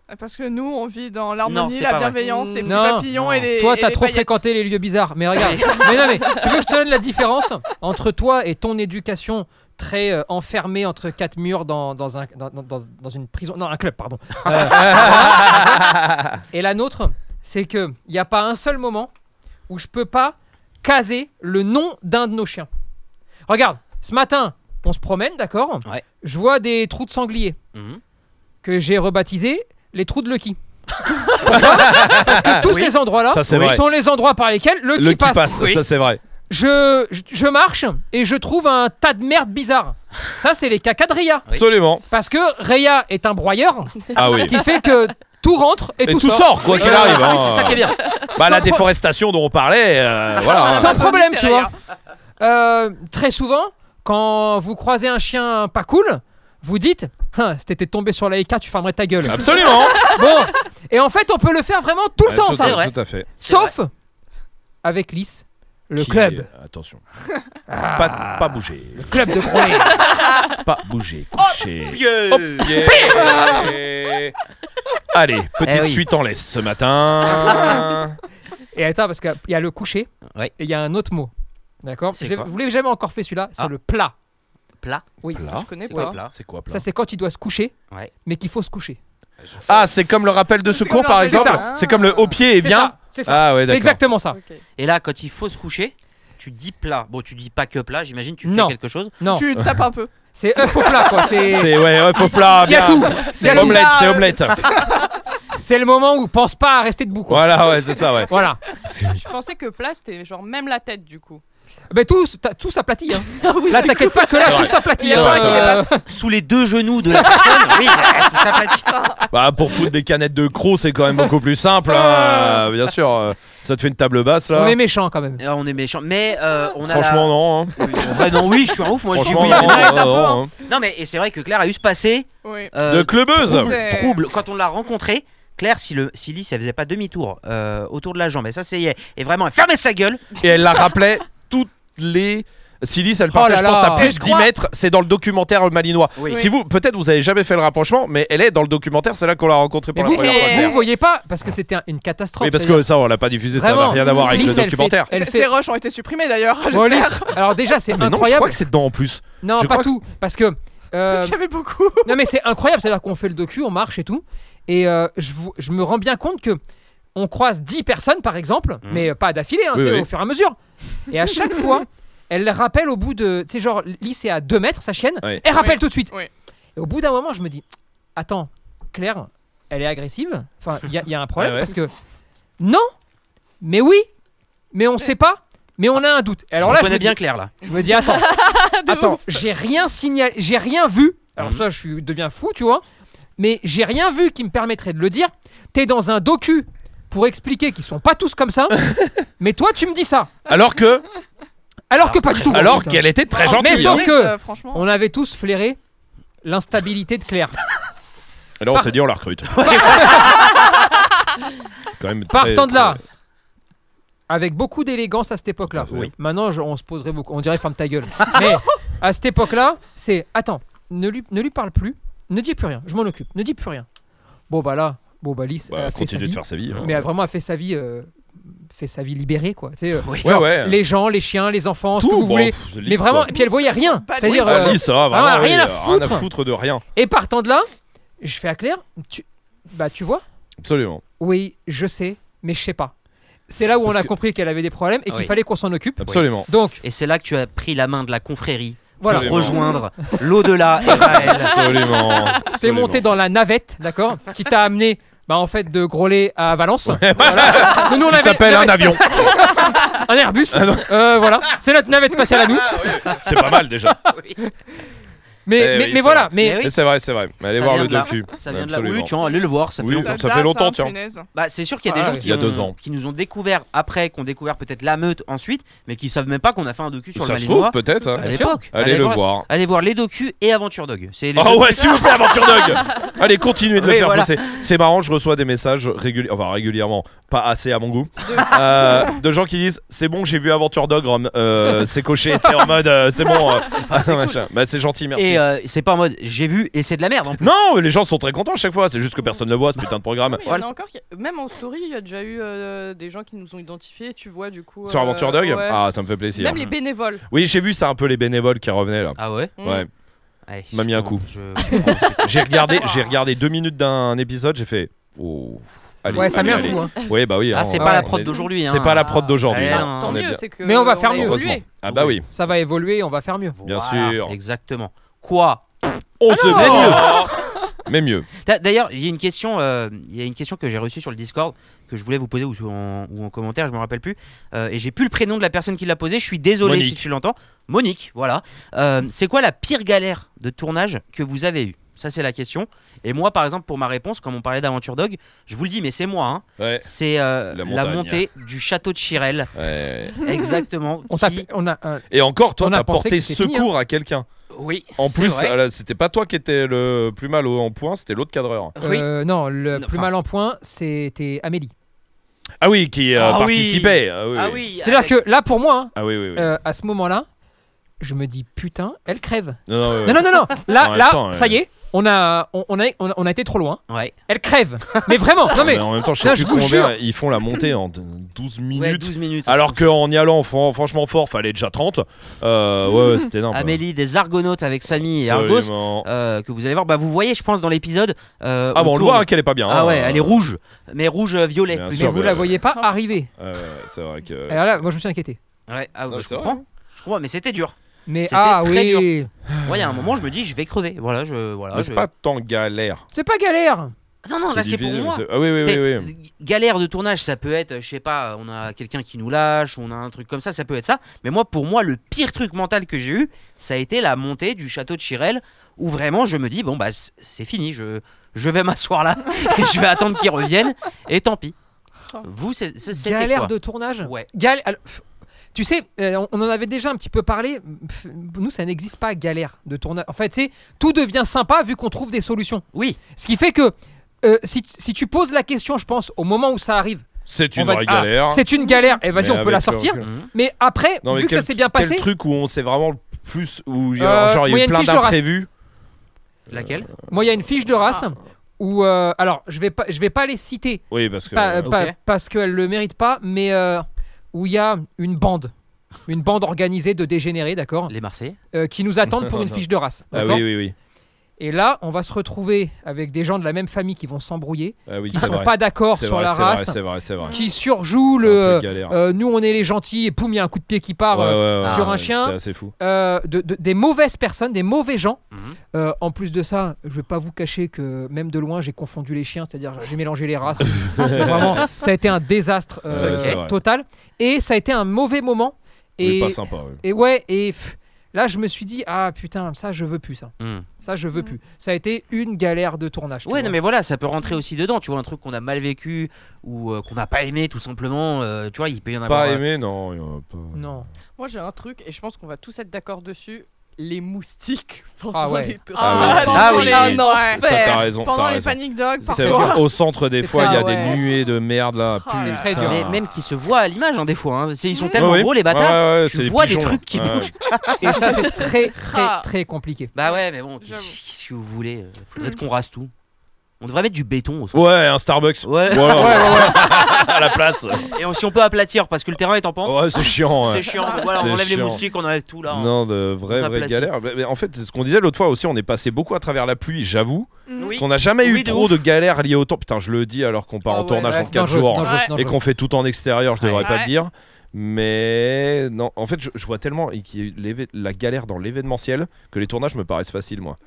Parce que nous, on vit dans Non, l'harmonie, c'est la pas vrai. bienveillance, les petits Non. papillons et les. Toi, et t'as les trop paillettes. fréquenté les lieux bizarres. Mais regarde. mais non mais tu veux que je te donne la différence entre toi et ton éducation très euh, enfermée entre quatre murs dans, dans un dans, dans- dans- dans une prison non un club pardon Euh, et la nôtre c'est que il n'y a pas un seul moment où je peux pas caser le nom d'un de nos chiens regarde ce matin on se promène d'accord Ouais. je vois des trous de sanglier Mhm. que j'ai rebaptisé les trous de Lucky. Pourquoi Parce que tous Oui. ces endroits-là Ça, c'est vrai. sont les endroits par lesquels le, Le qui passe, oui. ça c'est vrai. Je, je, je marche et je trouve un tas de merde bizarre. Ça, c'est les cacas de Rhea. Oui. Absolument. Parce que Rhea est un broyeur, Ah oui. ce qui fait que tout rentre et, Et tout sort, quoi qu'il Euh, arrive. ah, hein. oui, C'est ça qui est bien. Bah, la Sans pro- déforestation dont on parlait, euh, voilà. Sans Ah, problème, c'est tu vrai, vois. Euh, très souvent, quand vous croisez un chien pas cool, vous dites Hein, Si t'étais tombé sur la Eka, tu fermerais ta gueule. Absolument. Euh, Bon, et en fait, on peut le faire vraiment tout le Ouais, temps, tout, ça. vrai. Tout à fait. C'est Sauf avec Lys, Le qui club. est- attention. Ah, Pas, pas bouger. Le club de Groenay. Pas bouger. Oh, Coucher. Yeah. Allez, petite Eh oui. suite en laisse ce matin. Et attends, parce qu'il y a le coucher Ouais. et il y a un autre mot. D'accord C'est Je l'ai- quoi Vous l'avez jamais encore fait celui-là C'est Ah. le plat. Plat Oui. Ah, Je connais C'est pas. quoi, plat C'est quoi Ah. Ça, c'est quand il doit se coucher, Ouais. mais qu'il faut se coucher. Ah, c'est comme le rappel de C'est secours comme par le rappel- exemple c'est ça. C'est comme le au pied et C'est Eh bien ça, C'est ça. Ah ouais, c'est d'accord. exactement ça. Ok. Et là, quand il faut se coucher, tu dis plat. Bon, tu dis pas que plat, j'imagine, tu fais Non. quelque chose. Non, Tu tapes un peu. c'est œuf au plat, quoi. C'est. C'est ouais, ouais, faux plat, Il y a bien. tout. Il y a C'est tout. omelette, c'est omelette. C'est le moment où pense pas à rester debout, quoi. Voilà, ouais, c'est ça, ouais. Voilà. Je pensais que plat, c'était genre même la tête du coup. Mais tout, s- t'as- tout s'aplatit. Hein. là, t'inquiète pas que C'est là, vrai. tout s'aplatit. C'est hein. vrai, c'est vrai. Euh, Sous les deux genoux de la personne, oui, euh, tout s'aplatit. Bah, pour foutre des canettes de crocs, c'est quand même beaucoup plus simple, hein. Euh, bien sûr. euh, Ça te fait une table basse Ah. on là. est méchant quand même. Euh, on est méchant, mais euh, on a. Franchement, non. hein. la- Oui, bah non, oui, je suis un ouf. Moi, je dis Franchement, oui. non, il y a non, un peu, non, hein. Non, mais et c'est vrai que Claire a eu ce passé Oui. euh, De clubeuse. trouble, C'est- trouble. Quand on l'a rencontrée, Claire, si le si Lys, elle faisait pas demi-tour euh, autour de la jambe, et ça c'est et vraiment, elle fermait sa gueule. Et elle la rappelait toutes les. Silice, elle partage, Oh là je pense, là. à plus Et de je 10 crois- mètres. C'est dans le documentaire malinois. Si vous, peut-être, vous avez jamais fait le rapprochement, mais elle est dans le documentaire. C'est là qu'on l'a rencontrée Mais pour vous, la première fois. vous voyez pas, parce que c'était un- une catastrophe. Oui, parce d'ailleurs. que ça, on l'a pas diffusé. ça n'a Vraiment, rien à voir avec Lys, le elle fait- documentaire. Ah, Elle Ces- fait- Ces rushs ont été supprimés d'ailleurs. Bon, j'espère. Lys, alors déjà, c'est Mais non, je crois incroyable. que c'est dedans en plus. Non, je pas crois tout. Parce que. euh, Il y avait beaucoup. Non mais c'est incroyable, c'est-à-dire qu'on fait le docu, on marche et tout, et euh, je, vous- je me rends bien compte que on croise 10 personnes par exemple, mais euh, pas d'affilée, hein, Mm. Oui, tu sais, oui. au fur et à mesure. Et à chaque fois, elle rappelle au bout de, tu sais genre, Lys est à 2 mètres sa chienne, Ouais. elle rappelle Oui, tout de suite. oui. Et au bout d'un moment, je me dis, attends, Claire, elle est agressive, enfin il y, a- il y a un problème Ah Ouais, ouais. parce que non, mais oui, mais on sait pas, mais on a un doute. Alors là, je connais me dis- bien Claire là. je me dis attends, attends, j'ai rien signalé, j'ai rien vu. Alors Mhm. ça, je suis- deviens fou, tu vois. Mais j'ai rien vu qui me permettrait de le dire. T'es dans un docu pour expliquer qu'ils sont pas tous comme ça. mais toi, tu me dis ça, Alors que, alors que pas du tout. alors Oh, Putain. Ah, qu'elle était très Mais gentille. sauf hein. que- Euh, Franchement. on avait tous flairé l'instabilité de Claire. Et là, on s'est dit, on la recrute. Quand même. très- Partant de là. très- Avec beaucoup d'élégance à cette époque-là. Oui. Maintenant, je- on se poserait beaucoup. On dirait ferme ta gueule. Mais à cette époque-là, c'est attends, ne lui, ne lui parle plus, ne dis plus rien, je m'en occupe, ne dis plus rien. Bon, bah là, bon, bah Lys, Bah, elle a fait sa continue vie. de faire sa vie. hein. Mais elle a vraiment a fait sa vie, euh, fait sa vie libérée, quoi. Tu sais, euh, Oui. genre, Ouais, ouais. Les gens, les chiens, les enfants, ce Tout, que vous bon, voulez. pff, Mais Lys, vraiment, quoi. et puis elle voyait rien. Pas de C'est-à-dire, Ah, euh, Lys, ah, vraiment, vraiment, rien oui, à Rien foutre. à foutre de rien. et partant de là, je fais à Claire, tu, bah tu vois, Absolument. oui, je sais, mais je sais pas. C'est là où Parce on a que- compris qu'elle avait des problèmes et qu'il Oui. fallait qu'on s'en occupe. Absolument. Donc Et c'est là que tu as pris la main de la confrérie voilà, Absolument. pour rejoindre l'au-delà et Raël. Absolument. t'es Absolument. monté dans la navette, d'accord, qui t'a amené. Bah en fait de Grolet à Valence. Voilà. Nous, nous, on Qui avait s'appelle un Ah navette- avion. un Airbus. Euh, voilà, c'est notre navette spatiale à nous. C'est pas mal déjà. Mais, Ah Eh mais, oui, mais ça voilà, va. mais Mais oui. Mais C'est vrai, c'est vrai. Mais Allez Ça voir vient le de là. docu. Ça vient de là. Oui, Absolument. tiens, allez le voir. Ça Oui, fait ça longtemps. fait date, longtemps, hein, tiens. punaise. Bah, c'est sûr qu'il y a des Ah, gens oui. qui, Il y a ont- deux ans. qui nous ont découvert après, qu'on découvert peut-être la meute ensuite, mais qui savent même pas qu'on a fait un docu sur Ça le se trouve Malinois peut-être. hein. à l'époque. Allez le voir. voir. Allez voir les docus et Aventure Dog. C'est les deux- Oh ouais, s'il vous plaît, Aventure Dog Allez, continuez de le Oui, faire voilà. bosser. C'est marrant, je reçois des messages réguli- enfin, régulièrement, pas assez à mon goût, euh, de gens qui disent C'est bon, j'ai vu Aventure Dog, Rome, euh, c'est coché, t'es en mode euh, C'est bon, euh, machin. Bah, c'est gentil, merci. Ah, Et euh, c'est pas en mode j'ai vu et c'est de la merde en plus. Non, les gens sont très contents à chaque fois, c'est juste que personne ne voit ce putain de programme. Il y en a encore qui- Même en story, il y a déjà eu euh, des gens qui nous ont identifiés, tu vois, du coup. Sur euh, Aventure Dog ouais. Ah, ça me fait plaisir. Même les bénévoles. Oui, j'ai vu ça un peu les bénévoles qui revenaient là. Ah ouais Mm. Ouais. Ouais, M'a mis je- un coup. je- J'ai regardé, j'ai regardé deux minutes d'un épisode, j'ai fait. Oh, allez, ouais, ça allez, met un allez. coup. hein. Oui, bah oui. Ah, hein, c'est on- pas la on prod est- d'aujourd'hui. C'est hein. pas la prod d'aujourd'hui. Ah, non. non. Tant On est mieux, bien. c'est que. Mais on va faire a mieux. Heureusement. évolué. Ah bah oui. Ça va évoluer, on va faire mieux. Bien Voilà, sûr. Exactement. Quoi On se met mieux. Mais mieux. D'a- D'ailleurs, il y a une question, euh, il y a une question que j'ai reçue sur le Discord que je voulais vous poser ou, sur- en, ou en commentaire, je me rappelle plus. Euh, et j'ai plus le prénom de la personne qui l'a posé. Je suis désolé Monique. si tu l'entends. Monique, voilà. Euh, c'est quoi la pire galère de tournage que vous avez eue Ça, c'est la question. Et moi, par exemple, pour ma réponse, comme on parlait d'Aventure Dog, je vous le dis, mais c'est moi. hein. Ouais. C'est euh, La la, montagne. montée du château de Chirel, ouais. exactement. On, qui- tape, on a euh, un- Et encore, toi, On a t'as pensé porté que c'était fini, secours à quelqu'un. Oui. En c'est plus, vrai. euh, c'était pas toi qui étais le plus mal euh, au- en point, c'était l'autre cadreur. Oui. euh, non, le Non, plus enfin- mal en point, c'était Amélie. Ah oui, qui euh, Ah oui. participait. Ah oui. Ah oui. oui. C'est-à-dire que là, pour moi, hein, Ah oui, oui, oui. euh, à ce moment-là, je me dis putain, elle crève. Non, Euh, non, euh. oui, oui. Non, non, non, non. En Là, même là, temps, ça ouais. y est, on a, on, on a, on a- on a été trop loin. que. Ouais. Elle crève. Mais vraiment, non mais. Mais en même temps, je sais Là, plus je vous combien jure. ils font la montée en 12 minutes. Ouais, 12 minutes. Alors qu'en y allant, fran- franchement fort, fallait déjà 30. Euh, ouais, ouais, c'était énorme. Amélie des Argonautes avec Samy et Argos. Absolument. euh, que vous allez voir, bah vous voyez, je pense dans l'épisode. euh, Ah bon, on le tourne. voit hein, qu'elle est pas bien. Ah hein. ouais, elle est rouge, mais rouge euh, violet. Bien Mais sûr, vous mais- la voyez pas arriver. Ouais, ouais, c'est vrai que. Alors là, moi je me suis inquiété. Ouais, ah, bah, Ah, je c'est vrai. comprends. Je comprends, mais c'était dur. Mais C'était ah très dur. oui, Moi, il y a un moment, je me dis, je vais crever. Voilà, je. Voilà, Mais c'est je- pas tant galère. c'est pas galère. Non, non, là, c'est pour difficile, moi. mais c'est- Ah oui, oui, oui. C'était- oui. Galère de tournage, ça peut être, je sais pas, on a quelqu'un qui nous lâche, on a un truc comme ça, ça peut être ça. Mais moi, pour moi, le pire truc mental que j'ai eu, ça a été la montée du château de Chirel, où vraiment je me dis, bon, bah c- c'est fini, je, je vais m'asseoir là, et je vais attendre qu'ils reviennent, et tant pis. Vous, c'est- c'est- c'était Galère quoi de tournage. Ouais. Gal- alors, pff, tu sais, euh, on- on en avait déjà un petit peu parlé. Pff, Nous, ça n'existe pas galère de tournage. En fait, tu sais, tout devient sympa vu qu'on trouve des solutions. Oui, Ce qui fait que euh, si, t- si tu poses la question, je pense, au moment où ça arrive, C'est on une va- vraie ah, galère. c'est une galère. mais Et vas-y, on peut avec la le sortir. recul. Mhm. Mais après, Non, mais vu que quel- ça s'est bien quel passé, truc où on s'est vraiment le plus. Où il y Euh, a- genre, il y a eu moyenne plein fiche de race. d'imprévus. laquelle euh, moi, il y a une fiche de race Ah. où, euh, alors, je vais pas, je vais pas les citer Oui, parce que. Ah euh, pas, euh, ok. pas- parce qu'elle le mérite pas, mais euh, où il y a une bande, une bande organisée de dégénérés, d'accord, Les Marseillais euh, qui nous attendent pour une fiche de race. Ah d'accord oui, oui, oui. Et là, on va se retrouver avec des gens de la même famille qui vont s'embrouiller, Ah oui, qui c'est sont vrai. pas d'accord C'est sur vrai, la c'est vrai, race, C'est vrai, c'est vrai. qui surjouent C'était un peu le. galère. euh, nous, on est les gentils, et poum, il y a un coup de pied qui part. Ouais, euh, ouais, ouais, sur un ouais, chien. C'était assez fou. euh, de- de- des mauvaises personnes, des mauvais gens. Mhm. Euh, en plus de ça, je vais pas vous cacher que même de loin, j'ai confondu les chiens, c'est-à-dire j'ai mélangé les races. Vraiment, ça a été un désastre euh, Ouais, c'est vrai. total. Et ça a été un mauvais moment. Mais Et, pas sympa. oui. et ouais, et pff, là, je me suis dit, ah putain, ça, je veux plus ça. Mhm. Ça, je veux Hmm. plus. Ça a été une galère de tournage. tu Ouais, vois. non, mais voilà, ça peut rentrer aussi dedans, tu vois, un truc qu'on a mal vécu, ou euh, qu'on n'a pas aimé, tout simplement. euh, tu vois, il peut y en avoir. Pas euh, aimé, non. il y en a pas- Non. Moi j'ai un truc et je pense qu'on va tous être d'accord dessus. Les moustiques pendant Ah ouais. les tours. Ah oui, Ah oui. Ah non, Ouais. Ça, t'as raison. Pendant t'as les raison. panic dogs, C'est parfois. vrai, au centre des C'est fois, très- il y a ah ouais. des nuées de merde là. Ah là putain. là. C'est très dur. mais même qui se voient à l'image, hein, des fois. hein. C'est- Ils sont tellement Ouais, ouais. gros, les bâtards. Ouais, ouais, ouais, tu c'est des vois des pigeons, trucs qui ouais. bougent. Et ça, c'est très, très, Ah. très compliqué. Bah ouais, mais bon, qu'est-ce J'avoue. qu'est-ce que vous voulez euh, Faudrait qu'on rase tout. On devrait mettre du béton au sol. Ouais, un Starbucks. Ouais. Voilà, à la place. Et on- si on peut aplatir, parce que le terrain est en pente, Ouais, c'est chiant. ouais. c'est chiant. donc voilà, C'est on enlève les chiant. moustiques, on enlève tout là. on- Non, de vraies, on vraies aplatit. galères. Mais- mais en fait, c'est ce qu'on disait l'autre fois aussi. On est passé beaucoup à travers la pluie, j'avoue. Oui. Qu'on n'a jamais Oui, eu de trop ouf. de galères liées au temps. Putain, je le dis alors qu'on part Ah en ouais, tournage ouais, en c'est 4 dangereux, jours. dangereux, c'est et dangereux. qu'on fait tout en extérieur, je devrais Ouais. pas le dire. Mais non, en fait, je, je vois tellement et qu'il y a eu l'éve- la galère dans l'événementiel que les tournages me paraissent faciles, moi.